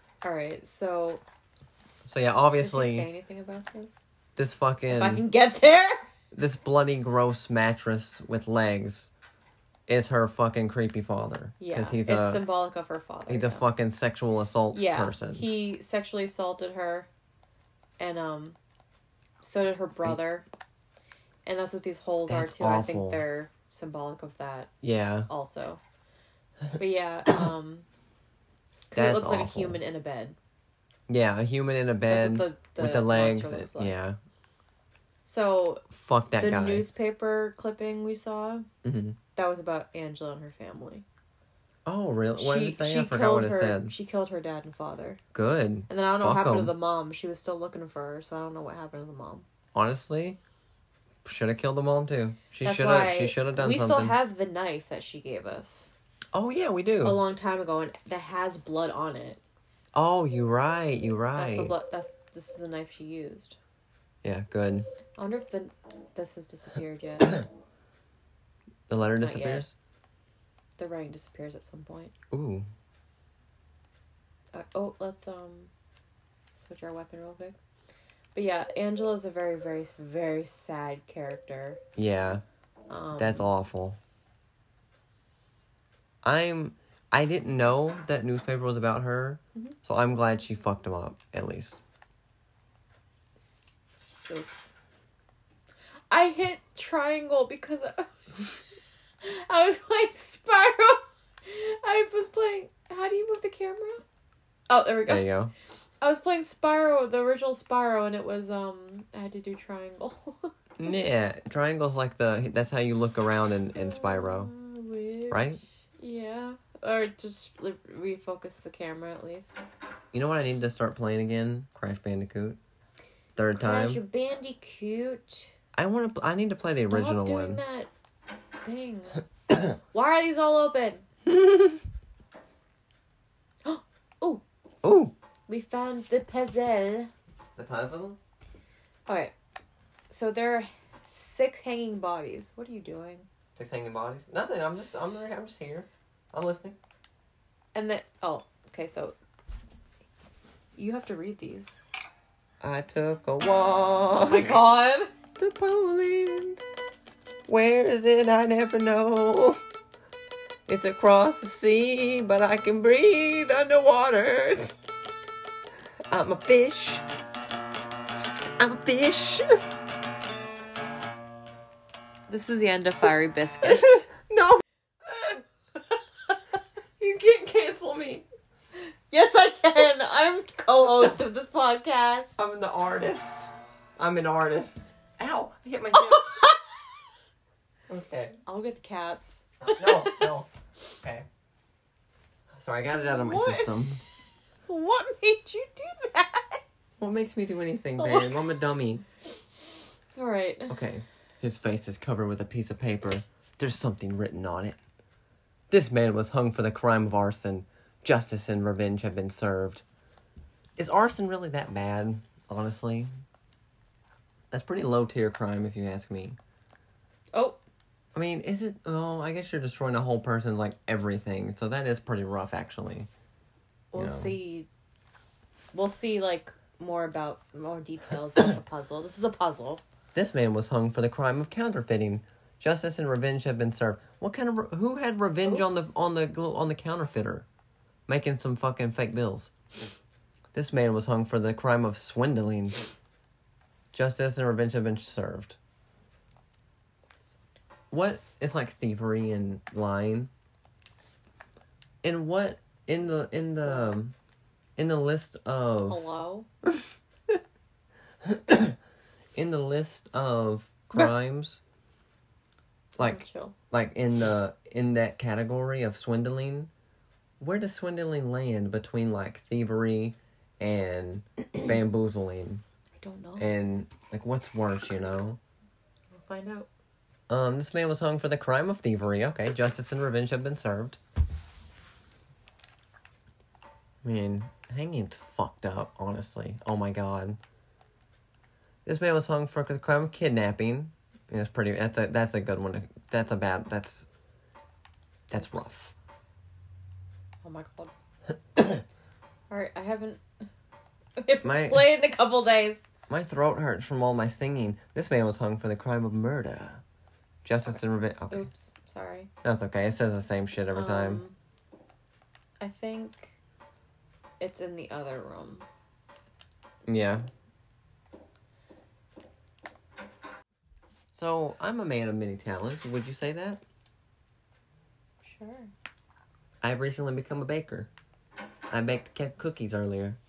Alright, so. So yeah, Did you say obviously anything about this? this fucking. If I can get there! this bloody gross mattress with legs is her fucking creepy father. Yeah. Because he's it's a symbolic of her father. he's a now. fucking sexual assault yeah, person. He sexually assaulted her, and um, so did her brother, and that's what these holes That's are too. I awful. think they're symbolic of that yeah. also. But yeah, um, 'cause That's it looks like a awful. human in a bed. Yeah, a human in a That's bed what the, the with the monster legs. looks like. Yeah. So Fuck that the guy. newspaper clipping we saw Mhm. that was about Angela and her family. Oh really? What did it say? I forgot killed what it her. said. She killed her dad and father, Good. and then I don't know what Fuck happened 'em. to the mom. She was still looking for her, so I don't know what happened to the mom. Honestly, should have killed them all too. She That's should why have. She should have done We something. still have the knife that she gave us oh yeah, we do. a long time ago, and that has blood on it. oh, you right. You That's the right. blood. That's this is the knife she used. yeah. Good. I wonder if the this has disappeared yet. The letter Not yet. disappears. the writing disappears at some point. Ooh. Uh, oh, let's um switch our weapon real quick. But yeah, Angela's a very, very, very sad character. Yeah. Um, That's awful. I'm. I didn't know that newspaper was about her, Mm-hmm. so I'm glad she fucked him up at least. Oops. I hit triangle because I, I was playing Spiral. I was playing. How do you move the camera? Oh, there we go. There you go. I was playing Spyro, the original Spyro, and it was um. I had to do triangle. Yeah, triangles like the. That's how you look around in, in Spyro, Uh, which- right? Yeah, or just re- refocus the camera at least. You know what? I need to start playing again. Crash Bandicoot. Third Crash time. Bandicoot. I want to. I need to play the Stop original one. doing that thing. Why are these all open? Oh. Ooh, We found the puzzle. the puzzle. All right. So they're Six hanging bodies. What are you doing? Six hanging bodies. Nothing. I'm just. I'm. I'm just here. I'm listening. And then oh, okay, so you have to read these. I took a walk. Oh my god. to Poland. Where is it? I never know. It's across the sea, but I can breathe underwater. I'm a fish. I'm a fish. This is the end of Fiery Biscuits. no. you can't cancel me. yes, I can. I'm co-host of this podcast. I'm the artist. I'm an artist. Ow! I hit my hip. okay. I'll get the cats. No, no. Okay. Sorry, I got it out of my What? system. What made you do that? What makes me do anything, Oh. babe? I'm a dummy. All right. Okay. His face is covered with a piece of paper. There's something written on it. This man was hung for the crime of arson. Justice and revenge have been served. Is arson really that bad, honestly? That's pretty low tier crime, if you ask me. Oh, I mean, is it? Oh, I guess you're destroying a whole person's like everything, so that is pretty rough, actually. we'll Yeah. see. We'll see like more about more details about the puzzle. This is a puzzle. This man was hung for the crime of counterfeiting. Justice and revenge have been served. What kind of re- who had revenge on the Oops. on the gl- on the counterfeiter, making some fucking fake bills? This man was hung for the crime of swindling. Justice and revenge have been served. What it's like thievery and lying. And what in the in the um, in the list of Hello. in the list of crimes like chill. like in the in that category of swindling where does swindling land between like thievery and bamboozling I don't know. and like what's worse you know We'll find out. um this man was hung for the crime of thievery okay justice and revenge have been served i mean hanging's fucked up honestly oh my god this man was hung for the crime of kidnapping that's pretty that's a that's a good one to- that's a bad that's that's rough Oh my god. All right, I haven't. I haven't My- played in a couple days. My throat hurts from all my singing. This man was hung for the crime of murder. Justice and revenge. Okay, Oops, sorry. that's okay. It says the same shit every time. Oh. Um, I think it's in the other room. Yeah. So I'm a man of many talents. Would you say that? Sure. I've recently become a baker. I baked ca- cookies earlier.